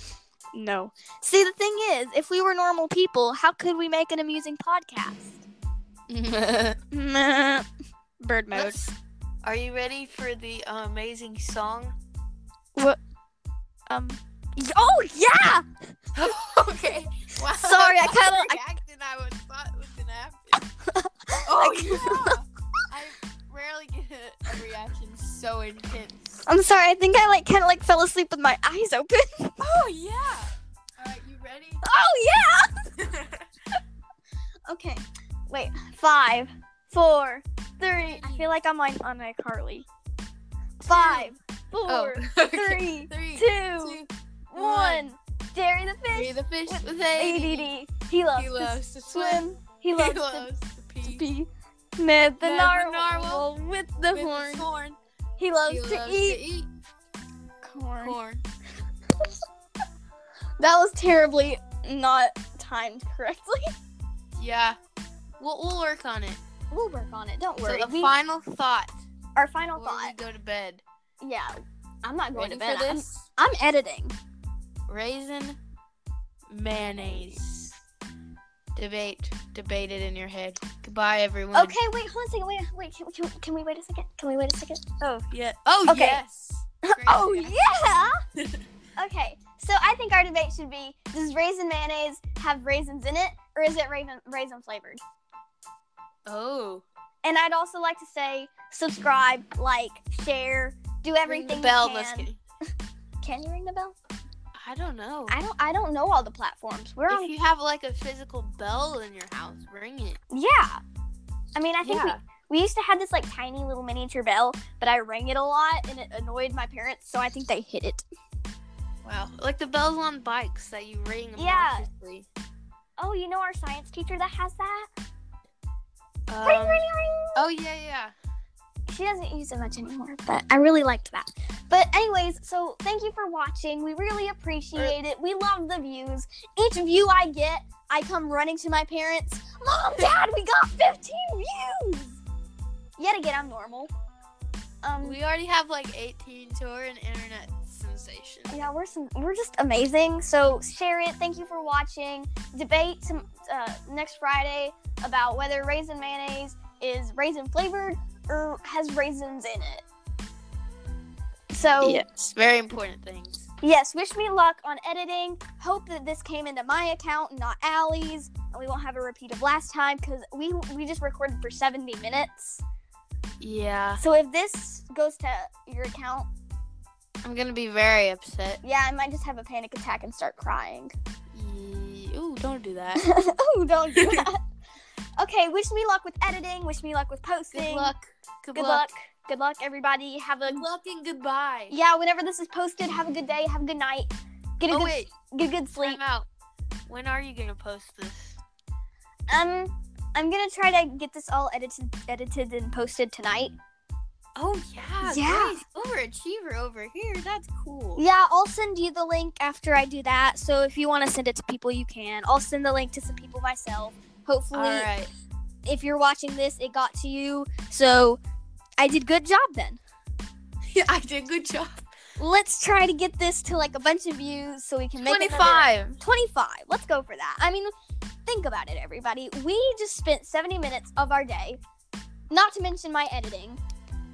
No. See, the thing is, if we were normal people, how could we make an amusing podcast? Meh. Bird mode. Let's- Are you ready for the uh, amazing song? Um. y- Oh yeah. okay. Wow. Sorry, I kinda- I- reacted. I, was thought it was an happen. Oh yeah. I rarely get a, a reaction so intense. I'm sorry. I think I like kind of like fell asleep with my eyes open. Oh yeah. All right, you ready? oh yeah. Okay. Wait, five, four, three. I feel like I'm on, on iCarly. Five, four, three, Three, Oh, two, one. Dairy the Three fish. the fish with with ADD. ADD. He loves, He loves to to swim. swim. He He loves, loves to to pee. pee. Met the Met the narwhal, narwhal with the with his horn. horn. He loves, He to, loves eat to eat corn. corn. That was terribly not timed correctly. Yeah. We'll, we'll work on it. We'll work on it. Don't worry. So the We- final thought our final before thought. we go to bed. Yeah, I'm not going to Ready bed. for I'm, this? I'm editing. Raisin mayonnaise. Debate. Debate it in your head. Goodbye, everyone. Okay, wait, hold on a second. Wait, wait. Can, can, can we wait a second? Can we wait a second? Oh, Yeah. Oh, Okay. yes. Great. oh yeah. okay, so I think our debate should be: Does raisin mayonnaise have raisins in it, or is it raisin raisin flavored? Oh. And I'd also like to say: subscribe, like, share, do Ring everything. the bell. You Let's can. get it. can you ring the bell? I don't know. I don't. I don't know all the platforms. We're on. if you have like a physical bell in your house, ring it. yeah. I mean, I think we yeah. We used to have this like tiny little miniature bell, but I rang it a lot and it annoyed my parents, so I think they hid it. Wow. Like the bells on bikes that you ring Yeah. obnoxiously. Oh, you know our science teacher that has that? ring, ring, Um, ring. oh yeah, yeah. She doesn't use it much anymore, but I really liked that. But anyways, so thank you for watching. We really appreciate it. We love the views. Each view I get, I come running to my parents. Mom, Dad, we got 15 views. Yet again, I'm normal. Um, We already have like 18 tour and internet sensation. yeah we're some, we're just amazing so share it thank you for watching debate tom- uh, next friday about whether raisin mayonnaise is raisin flavored or has raisins in it so Yes, very important things. yes wish me luck on editing hope that this came into my account and not Allie's and we won't have a repeat of last time because we we just recorded for 70 minutes Yeah, so if this goes to your account I'm gonna be very upset. yeah i might just have a panic attack and start crying Ye- Ooh, don't do that. oh, don't do that. okay, wish me luck with editing. Wish me luck with posting. Good luck. Good, Good luck. luck. Good luck, everybody. Have a Good luck and goodbye. yeah. Whenever this is posted, have a good day. Have a good night. Get a Oh good wait, get a good time sleep. out. When are you gonna post this? Um, I'm gonna try to get this all edited, edited and posted tonight. Oh yeah, Yeah. Grace, overachiever over here. That's cool. Yeah, I'll send you the link after I do that. So if you want to send it to people, you can. I'll send the link to some people myself. Hopefully, All right. if you're watching this, it got to you. So I did good job then. Yeah, I did good job. let's try to get this to like a bunch of views so we can make another- 25. 25 let's go for that i mean think about it everybody we just spent 70 minutes of our day not to mention my editing